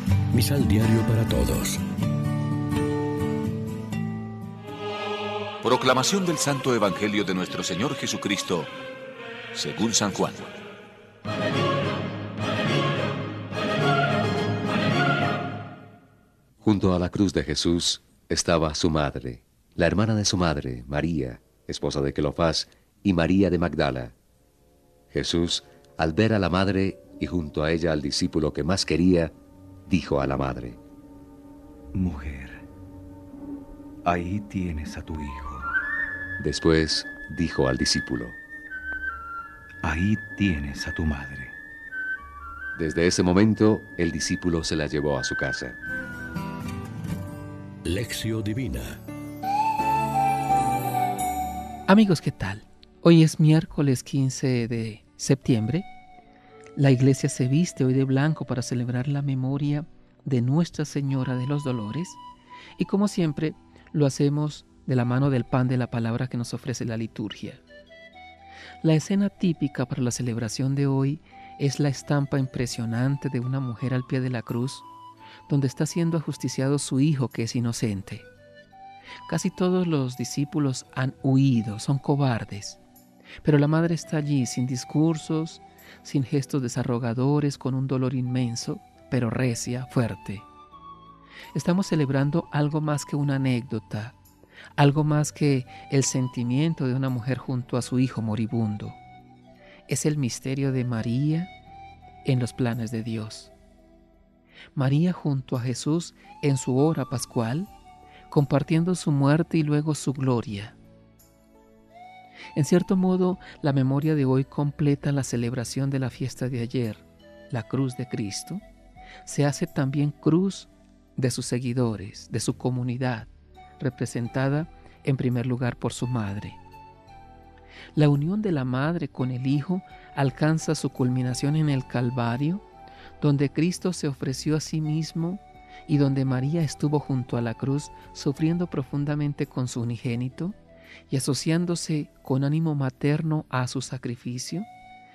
Misal Diario para Todos. Proclamación del Santo Evangelio de nuestro Señor Jesucristo, según San Juan. Junto a la cruz de Jesús estaba su madre, la hermana de su madre, María, esposa de Cleofás, y María de Magdala. Jesús, al ver a la madre y junto a ella al discípulo que más quería, dijo a la madre, Mujer, ahí tienes a tu hijo. Después dijo al discípulo, Ahí tienes a tu madre. Desde ese momento, el discípulo se la llevó a su casa. Lección Divina Amigos, ¿qué tal? Hoy es miércoles 15 de septiembre. La iglesia se viste hoy de blanco para celebrar la memoria de Nuestra Señora de los Dolores y como siempre lo hacemos de la mano del pan de la palabra que nos ofrece la liturgia. La escena típica para la celebración de hoy es la estampa impresionante de una mujer al pie de la cruz, donde está siendo ajusticiado su hijo que es inocente. Casi todos los discípulos han huido, son cobardes, pero la madre está allí sin discursos, sin gestos desarrogadores, con un dolor inmenso, pero recia, fuerte. Estamos celebrando algo más que una anécdota, algo más que el sentimiento de una mujer junto a su hijo moribundo. Es el misterio de María en los planes de Dios. María junto a Jesús en su hora pascual, compartiendo su muerte y luego su gloria. En cierto modo, la memoria de hoy completa la celebración de la fiesta de ayer, la cruz de Cristo. Se hace también cruz de sus seguidores, de su comunidad, representada en primer lugar por su madre. La unión de la madre con el Hijo alcanza su culminación en el Calvario, donde Cristo se ofreció a sí mismo y donde María estuvo junto a la cruz sufriendo profundamente con su unigénito y asociándose con ánimo materno a su sacrificio,